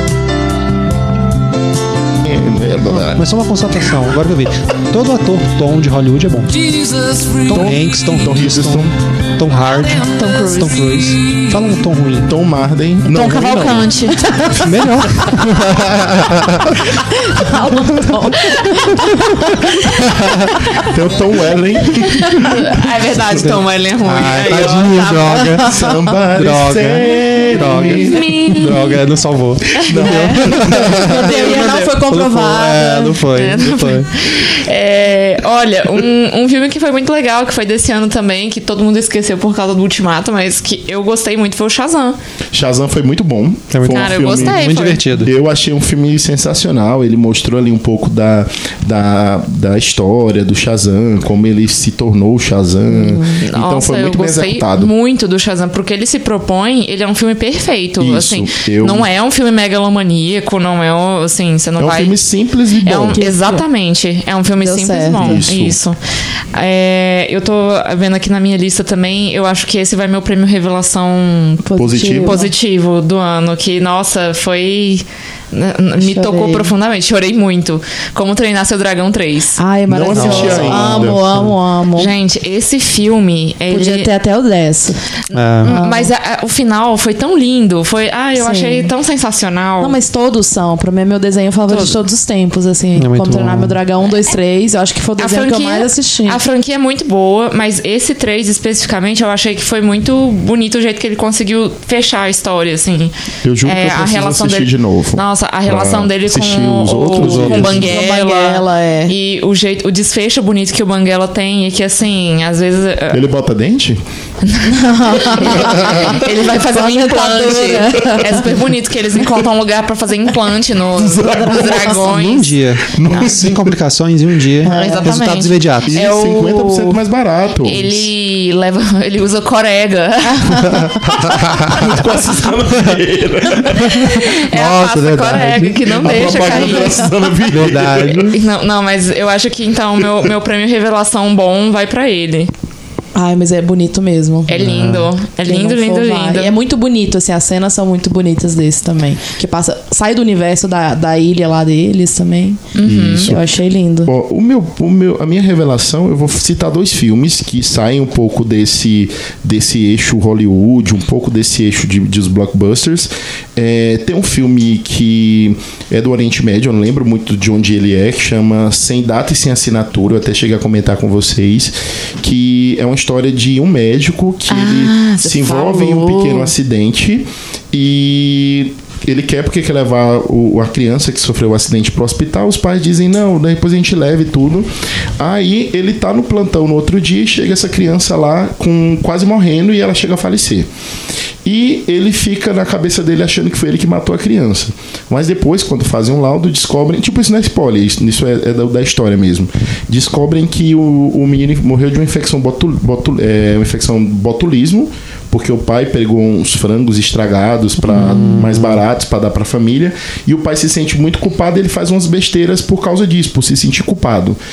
Mas só uma constatação, agora que eu vi. Todo ator Tom de Hollywood é bom. Jesus free. Tom Hanks, Tom Hiddleston, Tom Hardy, Tom Cruise. Fala um tom ruim. Tom Marden. Não, ruim não. Tom Cavalcante. Melhor. Tem o Tom Welling. É verdade, Tom, ele é ruim. Ai, Aí, ó, tadinho, tá- droga. Somebody Droga. save me. Droga. Droga, não salvou. A teoria não foi É, comprovada. não foi. É, não não foi. É, olha, um, um filme que foi muito legal, que foi desse ano também, que todo mundo esqueceu por causa do Ultimato, mas que eu gostei muito, foi o Shazam. Shazam foi muito bom. É muito Foi um Cara, eu gostei. Muito foi. divertido. Eu achei um filme sensacional. Ele mostrou ali um pouco da, da, da história do Shazam, como ele se tornou o Shazam. então Hum, Nossa, foi muito eu bem gostei executado. muito do Shazam, porque ele se propõe, ele é um filme perfeito, Isso, assim. eu- Não é um filme megalomaníaco, não é um, assim, você não É um vai... filme simples, simples e É bom. um- exatamente. É um filme Deu simples certo. bom. Isso. Isso. É, eu tô vendo aqui na minha lista também, eu acho que esse vai meu prêmio revelação Positivo. positivo do ano, que, nossa, foi. n- n- Me Chorei. tocou profundamente, chorei muito. Como treinar seu dragão 3. Ai, Não maravilhoso. assisti ainda. Amo, amo, amo. Gente, esse filme. Ele... Podia ter até o 10. É, Mas a- a- o final foi tão lindo. Foi. Ah, eu Sim. achei tão sensacional. Não, mas todos são. Pra mim é meu desenho favorito de todos os tempos, assim. É muito Como treinar bom. meu dragão, um, dois, três. Eu acho que foi o É. A desenho franquia, que eu mais assisti. a franquia é muito boa, mas esse 3 especificamente eu achei que foi muito bonito o jeito que ele conseguiu fechar a história, assim. Eu juro que É, eu preciso assistir de novo Nossa, a relação pra dele assistir com os o, outros com outros. o Banguela. Com o Banguela, é. E o, jeito, o desfecho bonito que o Banguela tem e que, assim, às vezes. eh, Ele bota dente? Ele vai fazer um implante. Dentadura. É super bonito que eles encontram um lugar pra fazer implante nos, nos Em um dragões. dia. Sem complicações, em um dia. exatamente. Resultados imediatos. É o- 50% mais barato. Ele leva. Ele usa corega. né? é a Nossa, pasta verdade. corega que não deixa cair. Verdade. Não, não, mas eu acho que então meu, meu prêmio revelação bom vai pra ele. Ai, mas é bonito mesmo. É lindo. É Quem lindo, não lindo, for vai. lindo. E é muito bonito, assim, as cenas são muito bonitas desse também. Que passa, sai do universo da, da ilha lá deles também. Uhum. Isso. Eu achei lindo. Ó, o meu, o meu, a minha revelação, eu vou citar dois filmes que saem um pouco desse, desse eixo Hollywood, um pouco desse eixo de, de os blockbusters. É, tem um filme que é do Oriente Médio, eu não lembro muito de onde ele é, que chama Sem Data e Sem Assinatura, eu até cheguei a comentar com vocês, que é uma história de um médico que ele você se envolve em um falou. pequeno um acidente e ele quer porque quer levar o, a criança que sofreu o acidente pro hospital. Os pais dizem, não, daí depois a gente leve tudo. Aí ele tá no plantão no outro dia e chega essa criança lá com quase morrendo e ela chega a falecer. E ele fica na cabeça dele achando que foi ele que matou a criança. Mas depois, quando fazem um laudo, descobrem. Tipo, isso não é spoiler, isso, isso é, é da, da história mesmo. Descobrem que o, o menino morreu de uma infecção, botul, botul, é, uma infecção botulismo, porque o pai pegou uns frangos estragados para mais baratos para dar para a família e o pai se sente muito culpado ele faz umas besteiras por causa disso por tipo, se sentir culpado